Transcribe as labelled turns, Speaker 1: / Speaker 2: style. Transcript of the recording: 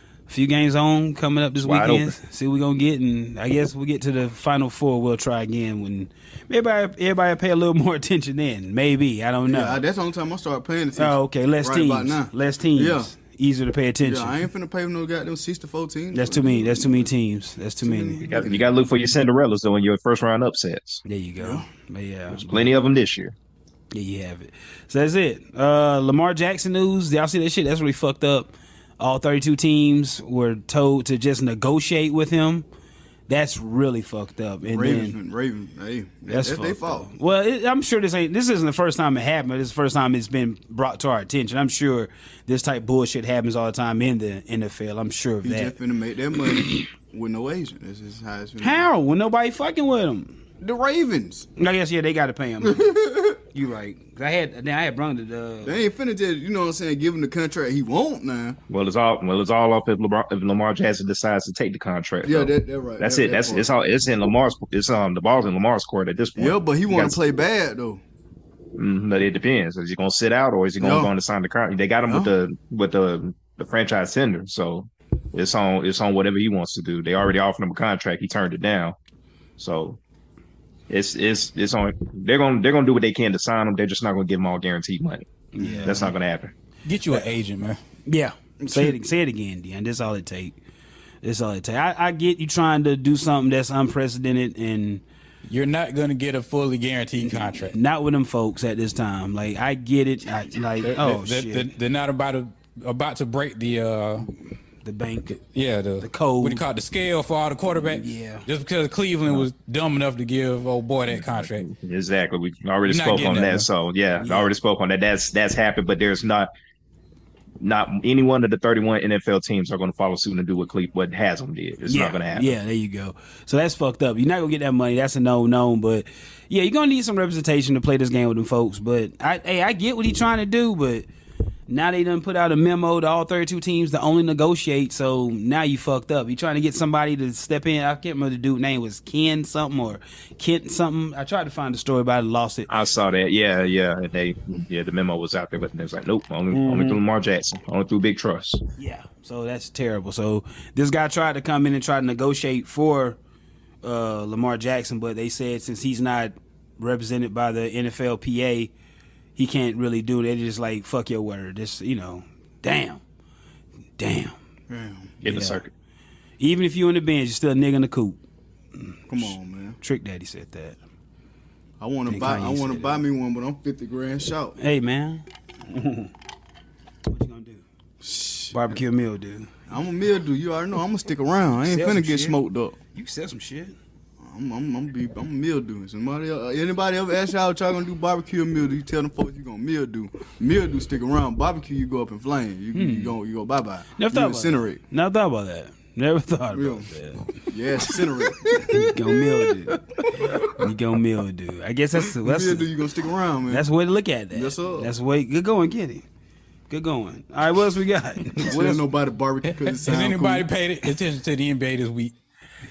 Speaker 1: a few games on coming up this
Speaker 2: Wide
Speaker 1: weekend. See what we're gonna get, and I guess we'll get to the final four. We'll try again when maybe everybody will pay a little more attention then. Maybe I don't know.
Speaker 3: Yeah, that's the only time I started paying attention.
Speaker 1: Oh, okay. Less
Speaker 3: Right about
Speaker 1: teams.
Speaker 3: now.
Speaker 1: Less teams.
Speaker 3: Yeah.
Speaker 1: Easier to pay attention.
Speaker 3: Yeah, I ain't finna pay no goddamn six to fourteen.
Speaker 1: That's too many. That's too many teams. That's too
Speaker 2: You
Speaker 1: many.
Speaker 2: got, you got to look for your Cinderellas though in your first round upsets.
Speaker 1: There you go. But yeah,
Speaker 2: Plenty of them this year.
Speaker 1: there you have it. So that's it. Uh, Lamar Jackson news. Y'all see that shit? That's really fucked up. All 32 teams were told to just negotiate with him. That's really fucked up. And
Speaker 3: Ravens,
Speaker 1: then
Speaker 3: man, Ravens. Hey,
Speaker 1: that's
Speaker 3: that's, that's their
Speaker 1: fucked up.
Speaker 3: fault.
Speaker 1: Well, it, I'm sure this ain't. This isn't the first time it happened. But this is the first time it's been brought to our attention. I'm sure this type of bullshit happens all the time in the NFL. I'm sure of
Speaker 3: He
Speaker 1: that.
Speaker 3: just finna make that money with no agent. That's just how it's finna.
Speaker 1: How when nobody fucking with him?
Speaker 3: The Ravens.
Speaker 1: I guess yeah, they got to pay him. you right? 'Cause I had now I had brung the. Uh,
Speaker 3: They ain't finna just, you know what I'm saying, give him the contract he want now.
Speaker 2: Well, it's all well, it's all off if, LeBron, if Lamar Jackson decides to take the contract.
Speaker 3: Yeah,
Speaker 2: though.
Speaker 3: that, that right.
Speaker 2: That's
Speaker 3: That-
Speaker 2: it.
Speaker 3: that
Speaker 2: That's
Speaker 3: part.
Speaker 2: it's all. It's in Lamar's. It's um the ball's in Lamar's court at this point.
Speaker 3: Yeah, but he want
Speaker 2: Got-
Speaker 3: to play bad though.
Speaker 2: Mm, But it depends. Is he going to sit out or is he going to
Speaker 3: No.
Speaker 2: go on to sign the contract? They got him with
Speaker 3: No.
Speaker 2: the with the the franchise tender, so it's on it's on whatever he wants to do. They already offered him a contract. He turned it down, so it's it's it's on. They're going to they're going to do what they can to sign him. They're just not going to give him all guaranteed money. Yeah, that's not going to happen.
Speaker 4: Get you an agent, man.
Speaker 1: yeah, say it. Say it again, Dion. That's all it take. That's all it take. I, I get you trying to do something that's unprecedented and
Speaker 4: You're not gonna get a fully guaranteed contract.
Speaker 1: not with them folks at this time. Like I get it. I, like
Speaker 4: They're,
Speaker 1: oh
Speaker 4: they're,
Speaker 1: shit.
Speaker 4: they're, they're not about to about to break the uh
Speaker 1: the bank.
Speaker 4: Yeah, the,
Speaker 1: The code.
Speaker 4: What do you call it? The scale for all the quarterbacks.
Speaker 1: Yeah. Uh-huh.
Speaker 4: Just because Cleveland was dumb enough to give old boy that contract.
Speaker 2: Exactly. We already
Speaker 4: You're not
Speaker 2: spoke
Speaker 4: getting
Speaker 2: on
Speaker 4: that,
Speaker 2: that.
Speaker 4: man.
Speaker 2: So yeah, I already spoke on that. That's that's happened, but there's not not any one of the 31 NFL teams are going to follow suit and do what Cle- what Haslam did. It's
Speaker 1: yeah,
Speaker 2: not going to happen.
Speaker 1: Yeah, there you go. So that's fucked up. You're not gonna get that money. That's a no known. But yeah, you're gonna need some representation to play this game with them folks. But I hey, I get what he's trying to do, but now they done put out a memo to all 32 teams to only negotiate. So now you fucked up. You trying to get somebody to step in. I can't remember the dude's name was Ken something or Kent something. I tried to find a story about it, lost it.
Speaker 2: I saw that. Yeah, yeah. And they yeah, the memo was out there, but they was like, nope, only
Speaker 1: Mm-hmm.
Speaker 2: only through Lamar Jackson, only through Big Trust.
Speaker 1: Yeah, so that's terrible. So this guy tried to come in and try to negotiate for uh, Lamar Jackson, but they said since he's not represented by the NFLPA, he can't really do it. They just like fuck your word. Just you know, damn, damn.
Speaker 2: Hit the
Speaker 1: Yeah.
Speaker 2: circuit.
Speaker 1: Even if you in the bench, you're still a nigga in the coop.
Speaker 3: Come on, man.
Speaker 1: Trick Daddy said that.
Speaker 3: I want to
Speaker 1: Think
Speaker 3: buy.
Speaker 1: Kanye
Speaker 3: I want to
Speaker 1: said
Speaker 3: buy
Speaker 1: it.
Speaker 3: me one, but I'm 50 grand short.
Speaker 1: Hey man, what you gonna do? Barbecue meal, dude.
Speaker 3: I'm a mildew. You already know. I'm gonna stick around. I ain't
Speaker 1: Sell some
Speaker 3: finna get
Speaker 1: shit.
Speaker 3: smoked up.
Speaker 1: You said some shit.
Speaker 3: I'm I'm I'm be I'm mildewing. Somebody else, anybody ever ask y'all what y'all gonna do barbecue or mildew? You tell them folks you gonna mildew. Mildew stick around. Barbecue you go up in flames. You you go you go bye bye. You
Speaker 1: Hmm. Never thought about
Speaker 3: incinerate.
Speaker 1: That. Never thought about that. Never thought
Speaker 3: Real.
Speaker 1: about that.
Speaker 3: Yeah, incinerate.
Speaker 1: Go mildew. You go mildew. I guess that's that's
Speaker 3: mildew you gonna stick around, man.
Speaker 1: that's the way to look at that.
Speaker 3: Yes, sir.
Speaker 1: That's the way. Good going, Kenny. Good going. All right, what else we got?
Speaker 3: What else nobody barbecue because it
Speaker 4: Has
Speaker 3: sound
Speaker 4: anybody paid attention to the NBA this week?